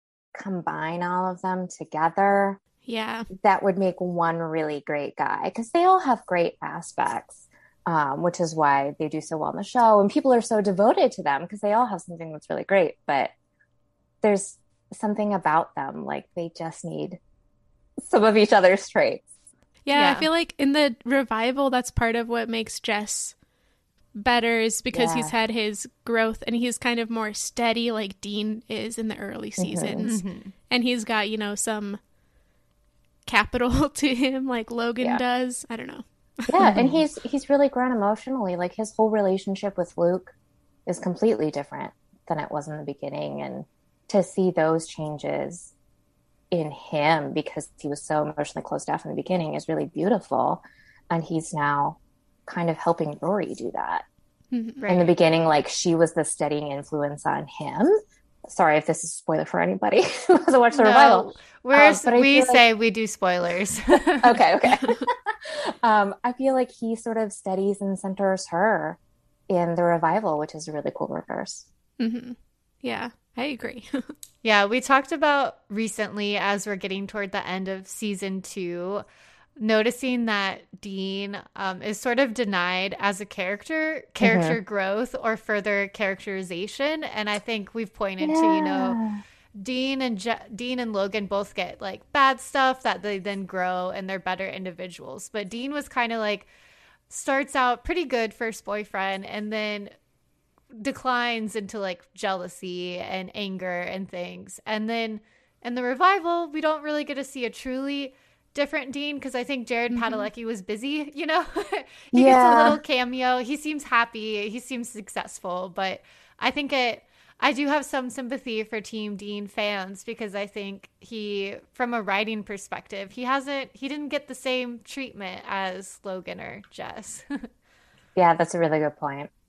combine all of them together, yeah, that would make one really great guy because they all have great aspects. Um, which is why they do so well in the show, and people are so devoted to them because they all have something that's really great. But there's something about them like they just need some of each other's traits. Yeah, yeah, I feel like in the revival, that's part of what makes Jess better is because yeah. he's had his growth and he's kind of more steady like Dean is in the early mm-hmm. seasons. Mm-hmm. And he's got, you know, some capital to him like Logan yeah. does. I don't know. yeah, and he's he's really grown emotionally. Like his whole relationship with Luke is completely different than it was in the beginning and to see those changes in him because he was so emotionally closed off in the beginning is really beautiful and he's now kind of helping Rory do that. Mm-hmm. Right. In the beginning, like she was the steadying influence on him. Sorry if this is a spoiler for anybody who hasn't watched the no, revival. Whereas um, we say like... we do spoilers. okay, okay. um, I feel like he sort of steadies and centers her in the revival, which is a really cool reverse. Mm-hmm. Yeah, I agree. yeah, we talked about recently as we're getting toward the end of season two noticing that Dean um, is sort of denied as a character, character mm-hmm. growth or further characterization. And I think we've pointed yeah. to, you know, Dean and Je- Dean and Logan both get like bad stuff that they then grow and they're better individuals. But Dean was kind of like starts out pretty good first boyfriend and then declines into like jealousy and anger and things. And then in the revival, we don't really get to see a truly different Dean because I think Jared mm-hmm. Padalecki was busy, you know? he yeah. gets a little cameo. He seems happy, he seems successful, but I think it I do have some sympathy for Team Dean fans because I think he from a writing perspective, he hasn't he didn't get the same treatment as Logan or Jess. yeah, that's a really good point.